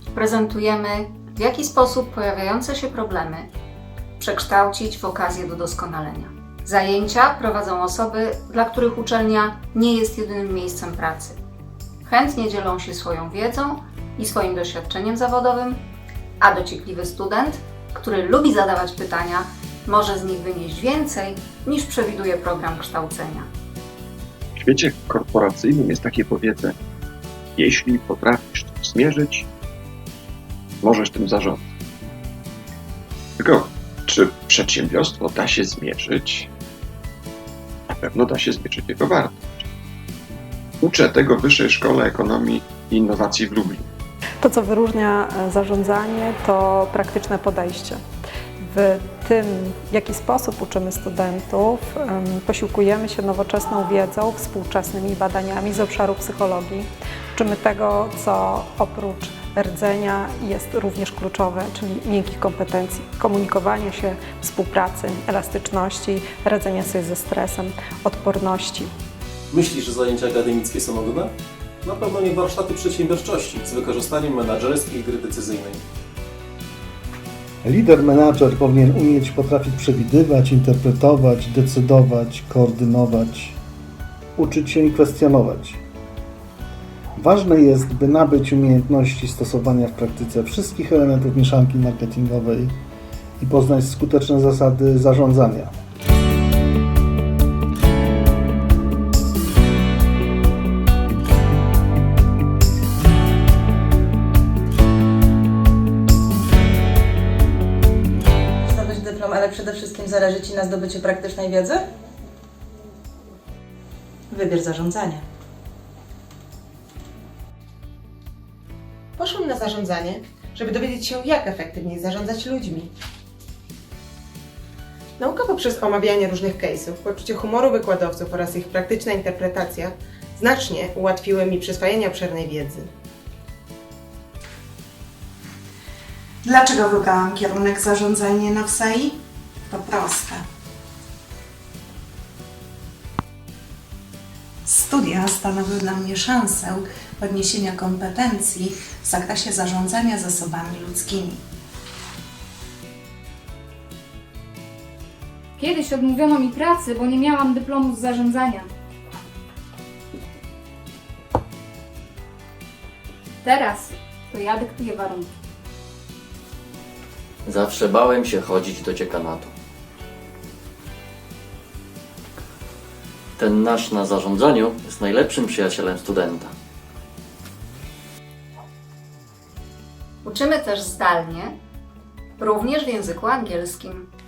prezentujemy, w jaki sposób pojawiające się problemy przekształcić w okazję do doskonalenia. Zajęcia prowadzą osoby, dla których uczelnia nie jest jedynym miejscem pracy. Chętnie dzielą się swoją wiedzą i swoim doświadczeniem zawodowym, a dociekliwy student, który lubi zadawać pytania, może z nich wynieść więcej niż przewiduje program kształcenia. W świecie korporacyjnym jest takie powiedzenie: jeśli potrafisz to zmierzyć, możesz tym zarządzać. Tylko, czy przedsiębiorstwo da się zmierzyć? Na pewno da się zmierzyć jego wartość. Uczę tego w Wyższej Szkole Ekonomii i Innowacji w Lublinie. To, co wyróżnia e, zarządzanie, to praktyczne podejście. W tym, w jaki sposób uczymy studentów, em, posiłkujemy się nowoczesną wiedzą, współczesnymi badaniami z obszaru psychologii. Uczymy tego, co oprócz rdzenia jest również kluczowe, czyli miękkich kompetencji, komunikowania się, współpracy, elastyczności, radzenia sobie ze stresem, odporności. Myślisz, że zajęcia akademickie są nudne? Na pewno nie warsztaty przedsiębiorczości z wykorzystaniem menedżerskiej gry decyzyjnej. Lider menadżer powinien umieć potrafić przewidywać, interpretować, decydować, koordynować, uczyć się i kwestionować. Ważne jest, by nabyć umiejętności stosowania w praktyce wszystkich elementów mieszanki marketingowej i poznać skuteczne zasady zarządzania. Ale przede wszystkim zależy Ci na zdobyciu praktycznej wiedzy? Wybierz zarządzanie. Poszłam na zarządzanie, żeby dowiedzieć się, jak efektywniej zarządzać ludźmi. Nauka poprzez omawianie różnych case'ów, poczucie humoru wykładowców oraz ich praktyczna interpretacja znacznie ułatwiły mi przyswajanie obszernej wiedzy. Dlaczego wybrałam kierunek zarządzanie na WSAI? To proste. Studia stanowiły dla mnie szansę podniesienia kompetencji w zakresie zarządzania zasobami ludzkimi. Kiedyś odmówiono mi pracy, bo nie miałam dyplomu z zarządzania. Teraz to ja dyktuję warunki. Zawsze bałem się chodzić do dziekanatu. Ten nasz na zarządzaniu jest najlepszym przyjacielem studenta. Uczymy też zdalnie, również w języku angielskim.